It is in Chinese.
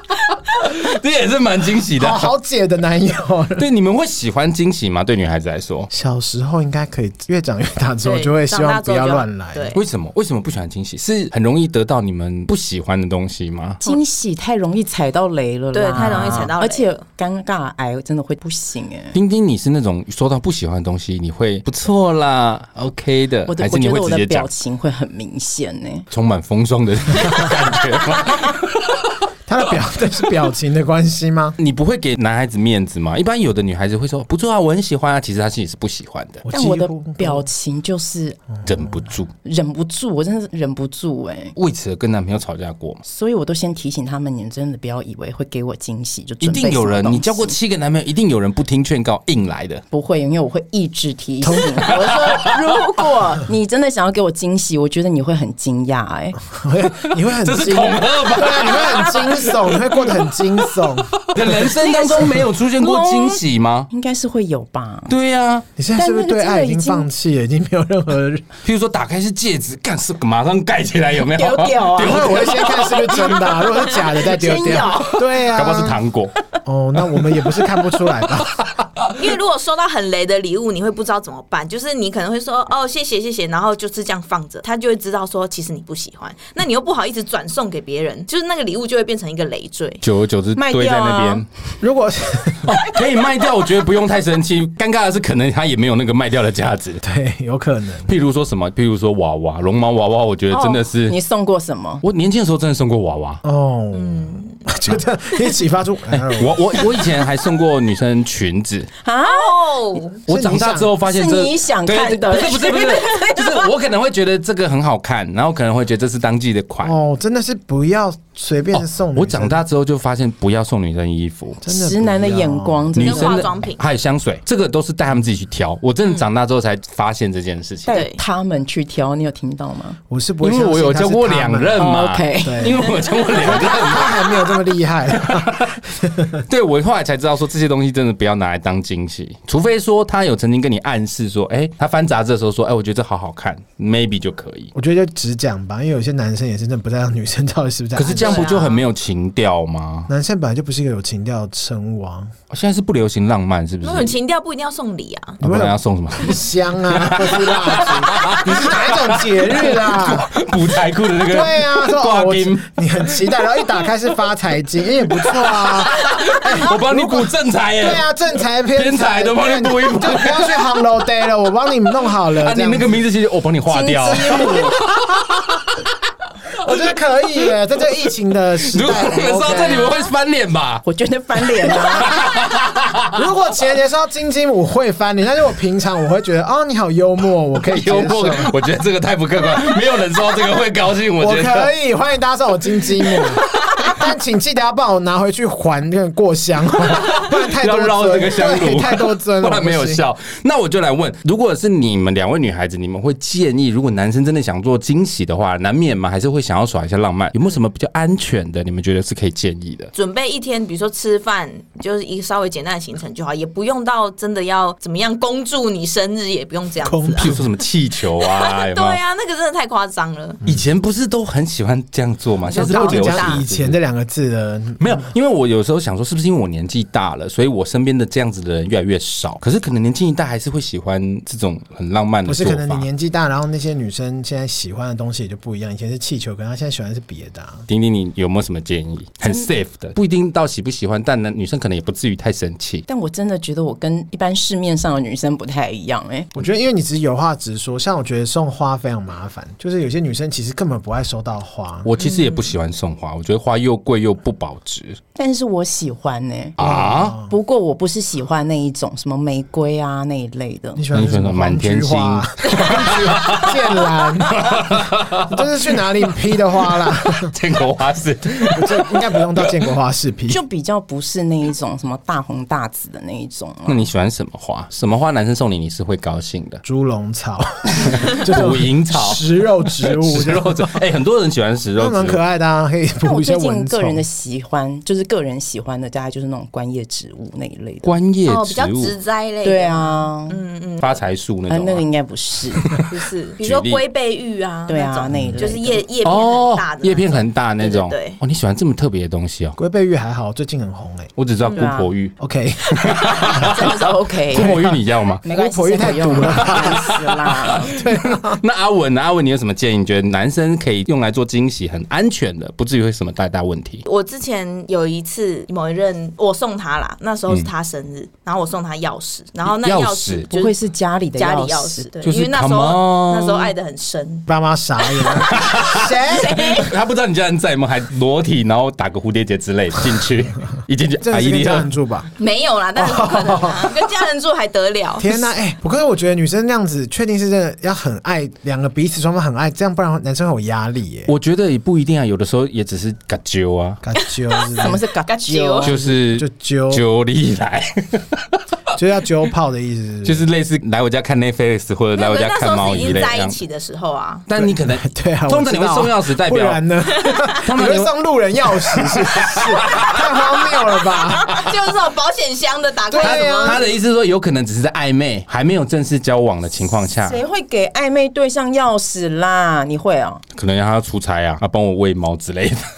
这也是蛮惊喜的好。好姐的男友。对，你们会喜欢惊喜吗？对女孩子来说， 小时候应该可以，越长越大之后对就会希长望大之不后要就乱来。对为什么？为什么不喜欢惊喜？是很容易得到你们不喜欢的东西吗？惊喜太容易踩到雷了啦，对太容易踩到雷了而且尴尬癌真的会不行哎、丁丁，你是那种收到不喜欢的东西，你会不错啦，OK 的我，的还我是你觉会得我直的接讲表？情会很明显欸呢、充满风霜的 感觉吗？他的表 这是表情的关系吗？你不会给男孩子面子吗？一般有的女孩子会说不错啊，我很喜欢啊，其实她心里是不喜欢的，但我的几乎表情就是忍不住。忍不住，我真的是忍不住哎、为此而跟男朋友吵架过吗？所以我都先提醒他们，你们真的不要以为会给我惊喜，就一准备定有什么人，东西你交过七个男朋友，一定有人不听劝告硬来的。不会，因为我会一直提醒。我说，如果你真的想要给我惊喜，我觉得你会很惊讶哎、会你会很这是惊恐吓吧对啊，你会很惊悚，你会过得很惊悚。 你的人生当中没有出现过惊喜 吗？应该是会有吧？对啊呀、你现在是不是对爱已经但那放个弃了，已经没有任何？譬如说打开是戒指，干是马上盖起来，有没有？丢掉啊等会 我会先看是不是真的啊、如果是假的再丢先掉。对呀、搞不好是糖果。啊哦，那我们也不是看不出来吧？因为如果收到很雷的礼物，你会不知道怎么办，就是你可能会说哦谢谢谢谢，然后就是这样放着，他就会知道说其实你不喜欢，那你又不好意思转送给别人，就是那个礼物就会变成一个累赘。久而久之卖堆在那掉 边啊，如果。哦，可以卖掉，我觉得不用太生气。尴尬的是，可能它也没有那个卖掉的价值 对，有可能。譬如说什么，譬如说娃娃，绒毛娃娃，我觉得真的是，哦你送过什么？我年轻的时候真的送过娃娃。哦， 觉得可以启发出。 哎呦我我我以前还送过女生裙子，啊？哦，我长大之后发现是这你想对看的不是不是不是， 就是我可能会觉得这个很好看，然后可能会觉得这是当季的款。哦，真的是不要随便哦送女生、我长大之后就发现不要送女生衣服，真的不直男的要眼光，真女的跟生化的妆品还有香水，这个都是带他们自己去挑。我嗯真的长大之后才发现这件事情。带对他们去挑，你有听到吗？ 我是不会因相为信他我是他有交过们，两任哦嘛， ，OK 对因为我有交过两任，他还没有这么厉害。 对我后来才知道说这些东西真的不要拿来当惊喜，除非说他有曾经跟你暗示说，哎、他翻杂志的时候说，哎、我觉得这好好看，maybe 就可以。我觉得就只讲吧，因为有些男生也是真的不知道女生到底是不是在可暗示。是这样不就很没有情调吗？男生本来就不是一个有情调的称呼啊，哦现在是不流行浪漫，是不是那？种情调不一定要送礼啊，我们要送什么？ 香啊，或是蜡烛，你是哪一种节 日啦？补财库的那个 对啊，说挂哦，我金，你很期待，然后一打开是发财金，哎也不 错啊。我帮你补正财耶对。啊，正财偏偏财都帮你补一补就不要去红楼 day 了，我帮你们弄好 了。啊，这你样那个名字其实我帮你划掉。我觉得可以耶，在这个疫情的时代 如果你们说 OK 这，你们会翻脸 吧？ 我觉得翻脸啊！ 如果情人节是要金金，我会翻脸，但是我平常我会觉得，哦，你好幽默，我可以接受幽默， 我觉得这个太不客观， 没有人说这个会高兴。我我觉可得以，欢迎大家送我金鸡母，但请记得要帮我拿回去还那个过香哦，不然太多要绕这尊，个香对炉，太多尊了，不然没有我不行。效。那我就来问，如果是你们两位女孩子，你们会建议，如果男生真的想做惊喜的话，难免嘛，还是会想要耍一下浪漫，有没有什么比较安全的？你们觉得是可以建议的？准备一天，比如说吃饭，就是一个稍微简单的行程就好，也不用到真的要怎么样恭祝你生日，也不用这样子、啊。譬如说什么气球啊，有对没有？啊，那个真的太夸张了。以前不是都很喜欢这样做吗？现在是我不只流行讲以前这两个字的，没有，因为我有时候想说，是不是因为我年纪大了，所以我身边的这样子的人越来越少？可是可能年纪一大，还是会喜欢这种很浪漫的不是做法。可能你年纪大，然后那些女生现在喜欢的东西也就不一样，以前是气球，可能她现在喜欢的是别的、啊。丁丁，你有没有什么建议？很 safe 的，不一定到喜不喜欢，但呢，女生可能也不至于太生气。但我真的觉得我跟一般市面上的女生不太一样哎、我觉得，因为你只是有话直说，像我觉得送花非常麻烦，就是有些女生其实根本不爱收到花。我其实也不喜欢送嗯花，我觉得花又贵又不保值但是我喜欢呢、啊。不过我不是喜欢那一种什么玫瑰啊那一类的你，喜欢你喜什欢么什么满天星黄菊花、 黄菊 剑兰，你这是去哪里批的花啦？ 见过花是，这应该不用到建国花市批。就比较不是那一种什么大红大紫的那一种啊、那你喜欢什么花？什么花男生送你，你是会高兴的？猪笼草， 就是捕蝇草食肉植物， 食肉者，哎、很多人喜欢食那肉蛮植可物。爱的啊，可以但捕我一些最蚊近个人的虫。喜欢，就是个人喜欢的，大概就是那种观叶植物那一类的。观叶哦，比较植物、植栽类的。对，啊，嗯发财树那啊，种、那个啊。应该不是。 就是比如说举例龟背玉啊，对啊种那一类就是叶叶片很哦大的那，种叶片很大那种。对对对哦，你喜欢这么特别的东西哦？龟背玉还好，最近很红哎。我只知道姑对啊婆玉， OK，真的是 OK，姑婆玉你要 吗？没关系，婆玉太毒了 烦死啊啦！ 那阿文呢？阿文，你有什么建议？你觉得男生可以用来做惊喜，很安全的，不至于会什么太大问题？我之前有一次某一任我送他啦，那时候是他生日，然后我送他钥匙，然后那嗯钥钥匙匙不就会是是家里的家里钥钥匙匙，，对，就是因为那时候 come on 那时候爱的很深。爸妈傻 眼了。谁？ 他不知道你家人在吗？还裸体，然后打个蝴蝶结之类进去， 一进去，这阿个是姨跟你家好人。住吧？没有啦，但是不可能啊，跟家人住还得了？天呐，哎、我可是我觉得女生那样子，确定是真的要很爱，两个彼此双方很爱，这样不然男生会有压力耶、我觉得也不一定啊，有的时候也只是嘎啾啊， 嘎啾是不是嗯什么是嘎嘎啾啾？就是就揪啾力来。就是要酒泡的意思是不 是，就是类似来我家看 Netflix 或者来我家那时看候猫是已一经类在这一样。起的时候啊， 但你可能 对啊，通常你会我知道送钥匙代不表，然呢？ 通常你你会会送路人钥匙 是不是？太荒谬了吧？就是这种保险箱的打他开什么，他的意思是说，有可能只是在暧昧，还没有正式交往的情况啊下，谁会给暧昧对象钥匙啦？你会哦、可能让他出差啊，啊帮我喂猫之类的。